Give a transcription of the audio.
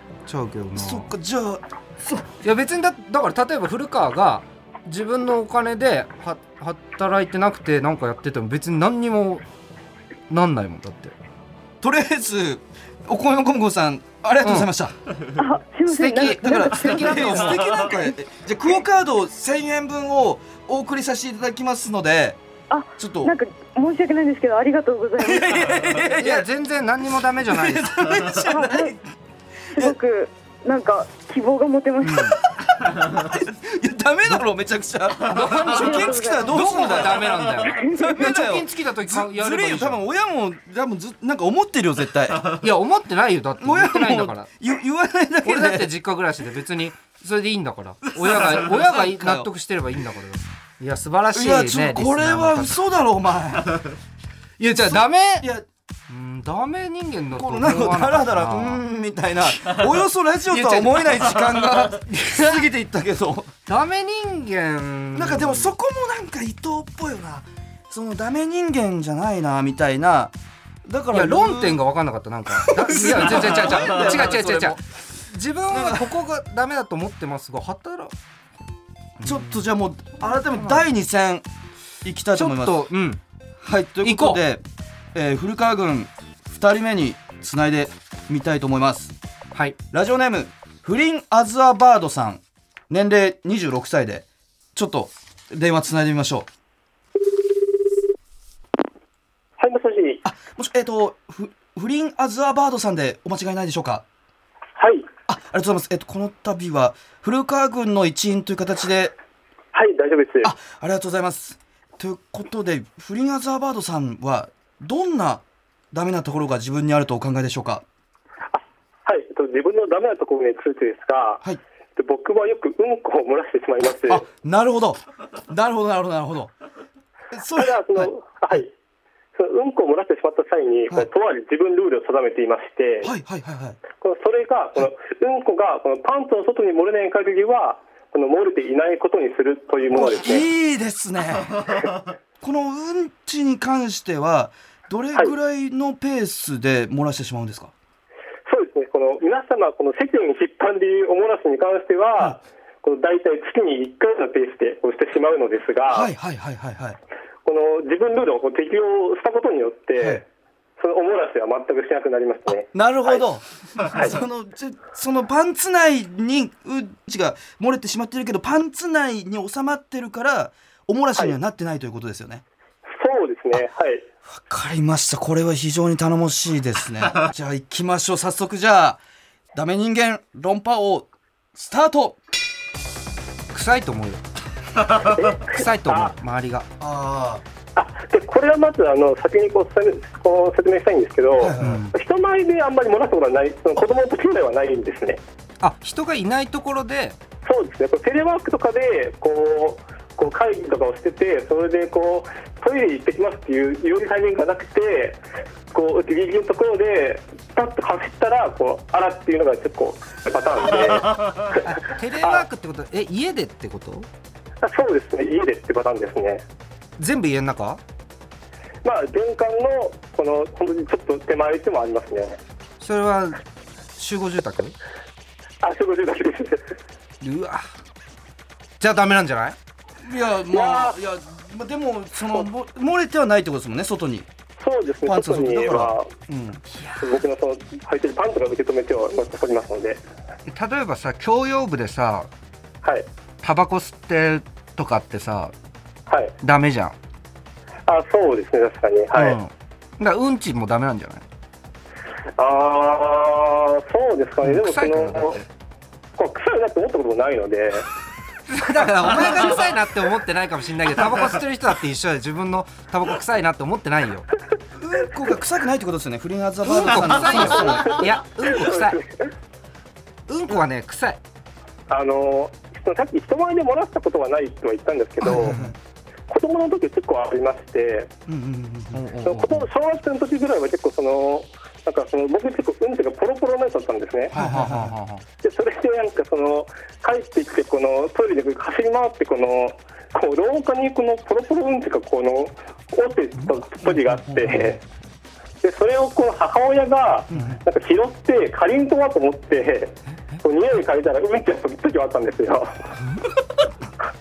ちゃうけどなそっかじゃあいや別にだだから例えば古川が自分のお金では働いてなくてなんかやってても別に何にもなんないもんだってとりあえずお米のこむこさんありがとうございました、あすいま素せんなん敵だから素敵だだとけ思どう素敵なんかじゃあクオカード1000円分をお送りさせていただきますのであちょっとなんか申し訳ないんですけどありがとうございますいや全然何にもダメじゃないですはいすごくなんか希望が持てました、いやダメだろめちゃくちゃ貯金つきたらどうどすんこがだダよメなんだよダメだ貯よ金つきた時かずやずればるいいいよじ多ゃん分親も多分ずなんか思ってるよ 絶対いや思ってないよだって思親ってないんだもから言言わないだけ俺だっでて実家暮らしで別にそれでいいんだから親が親がそうかよ納得してればいいんだからいや素晴らしいいねやちょっとこれはリス嘘だろお前ナーの方いやじゃあダメいやうんダメ人間だとこ思のうなんかダラダラうなーんみた いなおよそラジオとは思えない時間が過ぎていったけどダメ人間なんかでもそこもなんか伊藤っぽいよなそのダメ人間じゃないなみたいなだかいらや論点が分かんなかったなんかだいや違う違う違う違う違う違う違う違う自分はここがダメだと思ってますが働ちょっとじゃあもう改めて第2戦いきたいちとょ思いっますとうんはいということで、えー古川軍2人目につないでみたいと思いますはいラジオネームフリン・アズアバードさん年齢26歳でちょっと電話つないでみましょうはい、もしもし。あもしえっ、とフフリン・アズアバードさんでお間違いないでしょうかはい。あありがとうございます。えっと、この度は、古川軍の一員という形で、はい、大丈夫です。あ、ありがとうございます。ということで、フリンアザーバードさんは、どんなダメなところが自分にあるとお考えでしょうかはい、えっと、自分のダメなところについてですが、はい。えっと僕はよくうんこを漏らしてしまいます。あ、なるほど。なるほど、なるほど、なるほど。えそただ、その、ははいい、そのうんこを漏らしてしまった際はいに、このとある自分ルールを定めていまして、はい、はい、はいはい。このそれが、このうんこがこのパンツの外に漏れない限りは、この漏れていないことにするというものですね。いいですね。このうんちに関しては、どれぐらいのペースで漏らしてしまうんですか、そうですね、この皆様、この世間一般でいうお漏らしに関しては、この大体月に1回のペースでしてしまうのですが、はい、はい、はい、はい、はい。この自分ルールをこう適用したことによって、はいそのおもらしは全くしなくなりましたね。なるほど、そのちょそのパンツ内にうんちが漏れてしまってるけどパンツ内に収まってるからおもらしにはなってないということですよねそうですね。はい。わ、かりましたこれは非常に頼もしいですね じゃあ行きましょう早速じゃあダメ人間論破王スタート臭いと思うよ臭いと思う周りがああ、でこれはまずあの先にこう説明こう説明したいんですけど、はいはいうん人前であんまり漏らすことはない、その子供の時ぐらいはないんですね。あ人がいないところでそうですね。こうテレワークとかでこうこう会議とかをしてて、それでこうトイレ行ってきますっていう言うタイミングがなくて。こうギリギリのところでパッと走ったらこうあらっていうのが結構パターンでああテレワークってことえ家でってことそうですね家でってパターンですね全部家の中まあ、玄関のこの本当にちょっと手前でもありますね。それは集合住宅あ、そこでだけです。うわじゃあダメなんじゃないいやまあいやまあでもそのぼ漏れてはないってことですもんね外に、そうですね。パンツの外に言えばうん、僕のその履いてるパンツが受け止めてはおりますので、例えばさ共用部でさはいタバコ吸ってとかってさはい。ダメじゃんあ、そうですね。確かに。はい。うん、だからうんちもダメなんじゃないああ、そうですかね。でも臭そいからの だってこう臭いなって思ったこともないので、だからお前が臭いなって思ってないかもしれないけどタバコ吸ってる人だって一緒で自分のタバコ臭いなって思ってないようんこが臭くないってことですよねフリンアザーうバーんドこさんの臭いよいやうんこ臭いうんこはね臭いあのそのさっき人前で漏らしたことはないとは言ったんですけど、子供の時結構ありまして。うんうんうんうんその子供小学生の時ぐらいは結構そのなんかその僕結構うんちがポロポロのやつだったんですねははははでそれでなんかその帰ってきてこのトイレで走り回ってこのこう廊下にこのポロポロうんちがこの落ちてた時があってでそれをこう母親がなんか拾ってかりんとうだと思ってに借りたらうんってやった時はあったんですよ。